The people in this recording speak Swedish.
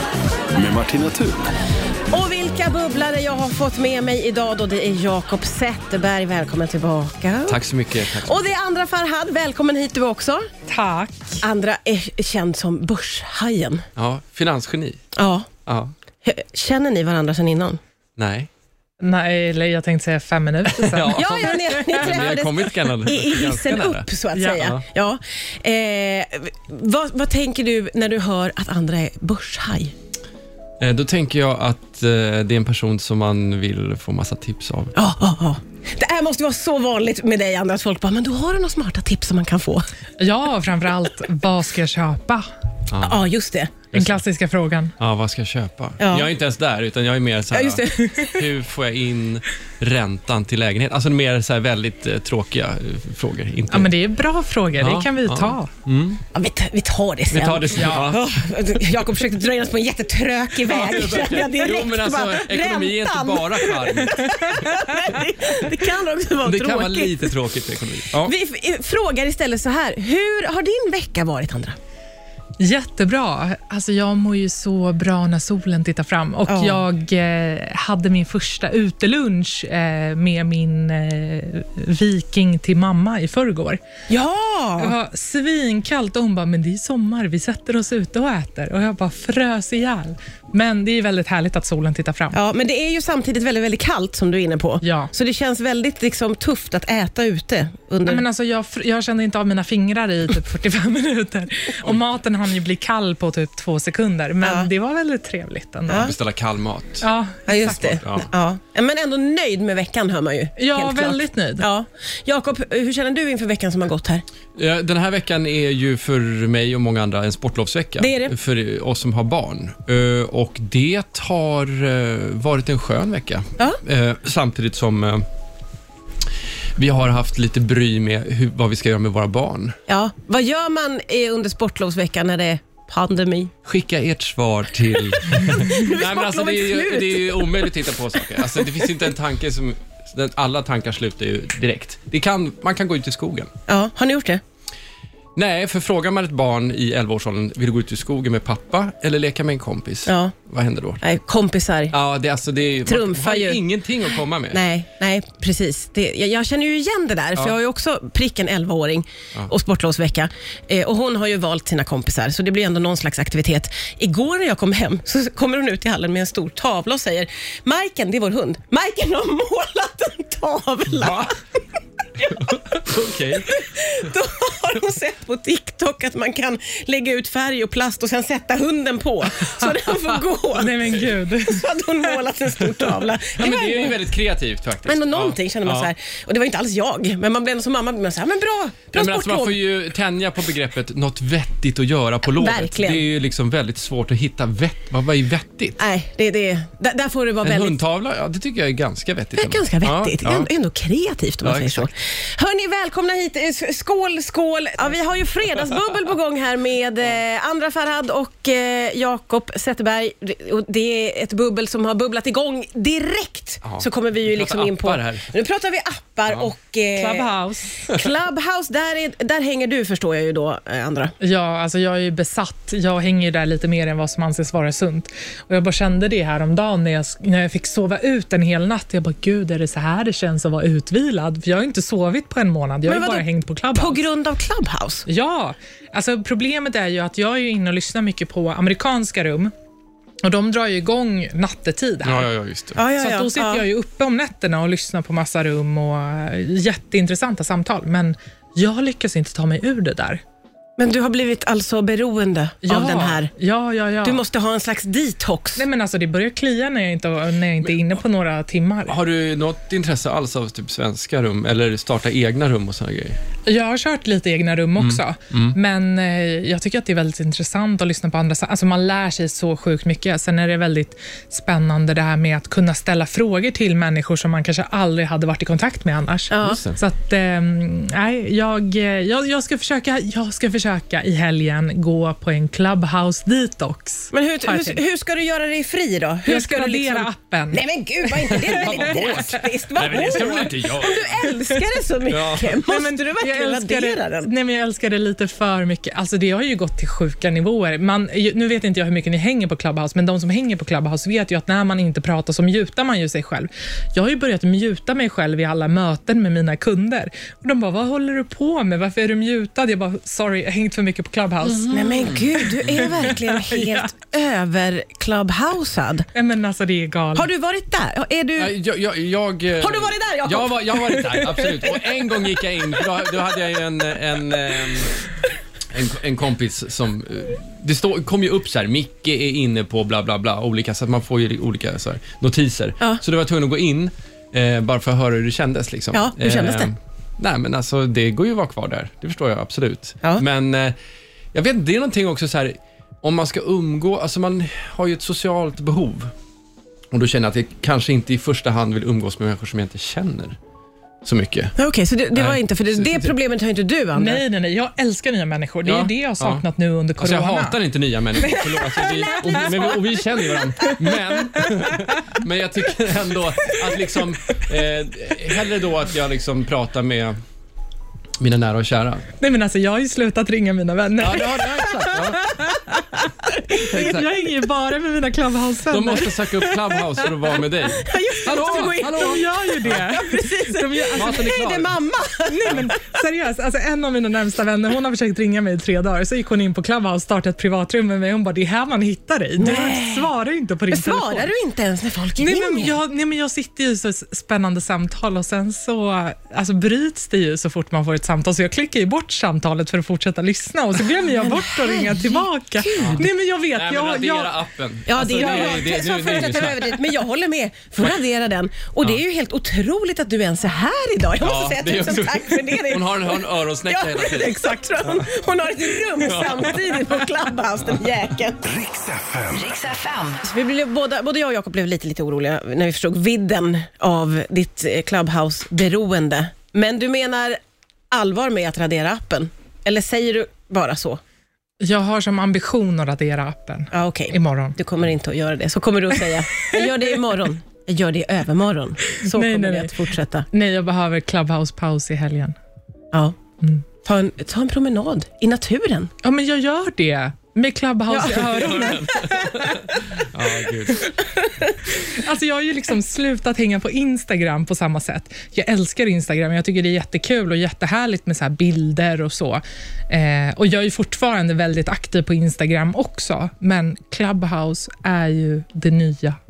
med Martina Thun. Och vilka bubblare jag har fått med mig idag då. Det är Jakob Zetterberg, välkommen tillbaka. Tack så mycket. Tack. Och det är andra Farhad, välkommen hit du också. Tack. Andra är känd som Börshajen. Ja, finansgeni. Ja. Ja. Känner ni varandra sedan innan? Nej. Nej, eller jag tänkte säga fem minuter sen. Ja. Ja, ja ni, ni Men vi har träffades kommit ganska i, i ganska hissen nära. upp så att Ja. säga. Ja. Eh, vad, vad tänker du när du hör att andra är börshaj? Eh, Då tänker jag att eh, det är en person som man vill få massa tips av. Ja, ja, ja. Det här måste ju vara så vanligt med dig andra, att folk bara, men då har du några smarta tips som man kan få. Ja, framförallt, vad ska jag köpa? Ja, just det. Den klassiska frågan. Ja, vad ska jag köpa? Ja. Jag är inte ens där, utan jag är mer så här, Ja, just det. hur får jag in räntan till lägenheten? Alltså mer så här väldigt eh, tråkiga eh, frågor. Inte... Ja, men det är bra frågor, Ja, det kan vi ja. ta. Ja, vi, t- vi tar det sen. Vi tar det sen. Ja. Åh, Jakob försökte dra in oss på en jättetrökig väg. kände jag direkt. Jo, men alltså, Bara, ekonomi är inte räntan. bara charm. Nej, det, det kan också vara Det tråkigt. kan vara lite tråkigt, ekonomi. Ja. Vi f- eh, frågar istället så här. Hur har din vecka varit, Andra? Jättebra. Alltså, jag mår ju så bra när solen tittar fram. Och Ja. Jag eh, hade min första utelunch eh, med min eh, viking till mamma i förrgår. Ja! Det var svinkallt och hon bara, men det är sommar, vi sätter oss ute och äter. Och jag bara frös ihjäl. Men det är väldigt härligt att solen tittar fram. Ja, men det är ju samtidigt väldigt, väldigt kallt som du är inne på. Ja. Så det känns väldigt liksom, tufft att äta ute. Under... Nej, men alltså, jag, fr- jag kände inte av mina fingrar i typ 45 minuter. Och maten hann ju bli kall på typ två sekunder. Men Ja. det var väldigt trevligt ändå. Ja, Beställa kall mat. ja, ja, just det. exakt. Ja. Men ändå nöjd med veckan hör man ju. Ja, helt klart. väldigt nöjd. Ja. Jakob, hur känner du inför veckan som har gått här? Ja, Den här veckan är ju för mig och många andra en sportlovsvecka. Det är det. För oss som har barn. Eh, Och det har eh, varit en skön vecka. Ja. Eh, Samtidigt som eh, vi har haft lite bry med hur, vad vi ska göra med våra barn. Ja. Vad gör man eh, under sportlovsveckan när det är pandemi? Skicka ert svar till... Nej, men alltså, det, sportlovet är ju, slut. det är ju omöjligt att hitta på saker. Alltså, det finns inte en tanke som... Alla tankar slutar ju direkt. Det kan, man kan gå ut i skogen. Ja, har ni gjort det? Nej, för frågar man ett barn i 11-årsåldern, vill du gå ut i skogen med pappa eller leka med en kompis? Ja. Vad händer då? Nej, kompisar. Ja, det, alltså, det är, Trumfar man har ju. ingenting att komma med. Nej, nej precis. Det, jag, jag känner ju igen det där, för Ja. jag har ju också pricken 11-åring och sportlovsvecka. Eh, och hon har ju valt sina kompisar, så det blir ändå någon slags aktivitet. Igår när jag kom hem så kommer hon ut i hallen med en stor tavla och säger Majken, det är vår hund, Majken har målat en tavla. Va? Okej. Då har hon sett på TikTok att man kan lägga ut färg och plast och sen sätta hunden på så den får gå. Nej, men gud. Så hade hon målat en stor tavla. Ja, men var det är ju ändå- väldigt kreativt faktiskt. Men ändå någonting Ja. känner man Ja. så här. Och det var inte alls jag, men man blev ändå som mamma. Man så här, men bra, bra Ja, men alltså, man sportlov. får ju tänja på begreppet något vettigt att göra på lovet. Verkligen. Det är ju liksom väldigt svårt att hitta vett. Vad vad är vettigt? Nej, det, det, där, där får det vara En väldigt... hundtavla? Ja, det tycker jag är ganska vettigt. Det är ganska Ja, vettigt. ja. Ändå, ändå kreativt om man Ja, säger så. Hörni, välkomna hit. Eh, s- Skål, skål. Ja, vi har ju fredagsbubbel på gång här med eh, Andra Farhad och eh, Jakob Zetterberg. Det- och Det är ett bubbel som har bubblat igång direkt. Ja. Så kommer vi ju Vi liksom pratar in på... appar här. Nu pratar vi appar och... eh, Clubhouse. Clubhouse, där, är, där hänger du förstår jag ju då, eh, Andra. Ja, alltså jag är ju besatt. Jag hänger ju där lite mer än vad som anses vara sunt. Och Jag bara kände det här om dagen när jag, när jag fick sova ut en hel natt. Jag bara, gud, är det så här det känns att vara utvilad? För jag har ju inte sovit på en månad. Jag har Men ju bara vadå? hängt på Clubhouse. På grund av Clubhouse? Ja, alltså problemet är ju att jag är ju inne och lyssnar mycket på amerikanska rum och de drar ju igång nattetid här. Ja, ja, ja, just det. Ja, ja, Så ja. att då sitter ja. jag ju uppe om nätterna och lyssnar på massa rum och eh, jätteintressanta samtal. Men jag lyckas inte ta mig ur det där. Men du har blivit alltså beroende av den här. Ja, ja, ja. Du måste ha en slags detox. Nej, men alltså, det börjar klia när jag inte, när jag inte är inne på några timmar. Har du något intresse alls av typ svenska rum eller starta egna rum och såna grejer? Jag har kört lite egna rum Mm. också, men eh, jag tycker att det är väldigt intressant att lyssna på andra. sa- Alltså man lär sig så sjukt mycket. Sen är det väldigt spännande det här med att kunna ställa frågor till människor som man kanske aldrig hade varit i kontakt med annars. Ja. Just det. Så att, eh, nej, jag, eh, jag, jag, ska försöka, jag ska försöka i helgen gå på en clubhouse detox. Men hur, Har jag hur, tänkt. hur ska du göra dig fri då? Hur liksom jag ska radera appen. Nej men gud, var inte det väldigt drastiskt? Vad hårt? inte jag. Du älskar det så mycket. Måste du jag, vill älskar radera det, den. nej, men jag älskar det lite för mycket. Alltså, det har ju gått till sjuka nivåer. Man, ju- nu vet inte jag hur mycket ni hänger på Clubhouse, men de som hänger på Clubhouse vet ju att när man inte pratar så mutar man ju sig själv. Jag har ju börjat muta mig själv i alla möten med mina kunder. Och de bara, vad håller du på med? Varför är du mutad? Jag bara, sorry, jag har hängt för mycket på Clubhouse. Mm. Nej men gud, du Mm. är verkligen helt överclubhousead. Nej, men alltså, det är galet. Har du varit där? Är Ja, du... Jag, jag, jag, eh, Har du varit där, Jakob? Jag, var, jag har varit där, absolut. Och en gång gick jag in, för då, då hade jag ju en, en, eh, en, en kompis som... eh, Det stå, kom ju upp så här, Micke är inne på bla bla bla, olika, så att man får ju olika så här, notiser. Ja. Så då var jag tvungen att gå in, eh, bara för att höra hur det kändes. Liksom. Ja, hur kändes det? Nej, men alltså det går ju att vara kvar där. Det förstår jag absolut. Ja. Men eh, jag vet inte, det är någonting också så här, om man ska umgå, alltså man har ju ett socialt behov. Och då känner jag att jag kanske inte i första hand vill umgås med människor som jag inte känner så mycket. Okej, så det, det var Nej. inte, för det, det Precis. problemet har ju inte du, Anders. Nej, nej, nej. Jag älskar nya människor. Det är Ja, det jag har ja. saknat nu under Alltså corona. jag hatar inte nya människor, förlåt. Alltså, vi, och, men vi, och vi känner varandra. Men, men jag tycker ändå att liksom, eh, hellre då att jag liksom pratar med mina nära och kära. Nej, men alltså, jag har ju slutat ringa mina vänner. Ja, det har ja, exakt. Ja. exakt. Jag hänger ju bara med mina De Clubhouse-vänner. måste söka upp Clubhouse för att vara med dig. Hallå, måste gå in. hallå! De gör ju det. Precis. De gör, alltså, Maten är Hej, det är klar. mamma! nej, men seriöst, alltså, en av mina närmsta vänner hon har försökt ringa mig i tre dagar. Så gick hon in på Clubhouse startade ett privatrum med mig. Hon bara, det är här man hittar dig. Du svarar ju inte på din telefon. Svarar du inte ens när folk Nej ringer? men, jag, nej, men jag sitter ju i så spännande samtal och sen så alltså, bryts det ju så fort man får ett samtal, så jag klickar ju bort samtalet för att fortsätta lyssna och så glömmer jag bort att ringa tillbaka. Nej, men jag vet. Nej, men jag, radera jag, appen. Ja, Alltså, det är det- det- jag. Så det- det är först ju att jag var snack. över dit, men jag håller med. Får radera den. Och det är ju helt otroligt att du ens är här idag. Jag måste Ja, det säga är tusen också- tack för det. det. Hon har en, har en öronsnäcka hela Ja, tiden. exakt. Hon, hon har ett rum samtidigt på Clubhouse, den jäkeln. Riks FM. Riks FM. Så Vi blev båda, både jag och Jakob blev lite, lite oroliga när vi förstod vidden av ditt eh, Clubhouse-beroende. Men du menar allvar med att radera appen? Eller säger du bara så? jag har som ambition att radera appen Ja, okej. imorgon. Du kommer inte att göra det. Så kommer du att säga, jag gör det imorgon. Jag gör det i övermorgon. Så Nej, kommer nej, det nej. att fortsätta. Nej, jag behöver Clubhouse-paus i helgen. Ja. Ta, en, ta en promenad i naturen. Ja, men jag gör det. Med Clubhouse i öronen. Ja, gud. Alltså jag har ju liksom slutat hänga på Instagram på samma sätt. Jag älskar Instagram. Jag tycker det är jättekul och jättehärligt med så här bilder och så. Eh, och jag är ju fortfarande väldigt aktiv på Instagram också, men Clubhouse är ju det nya.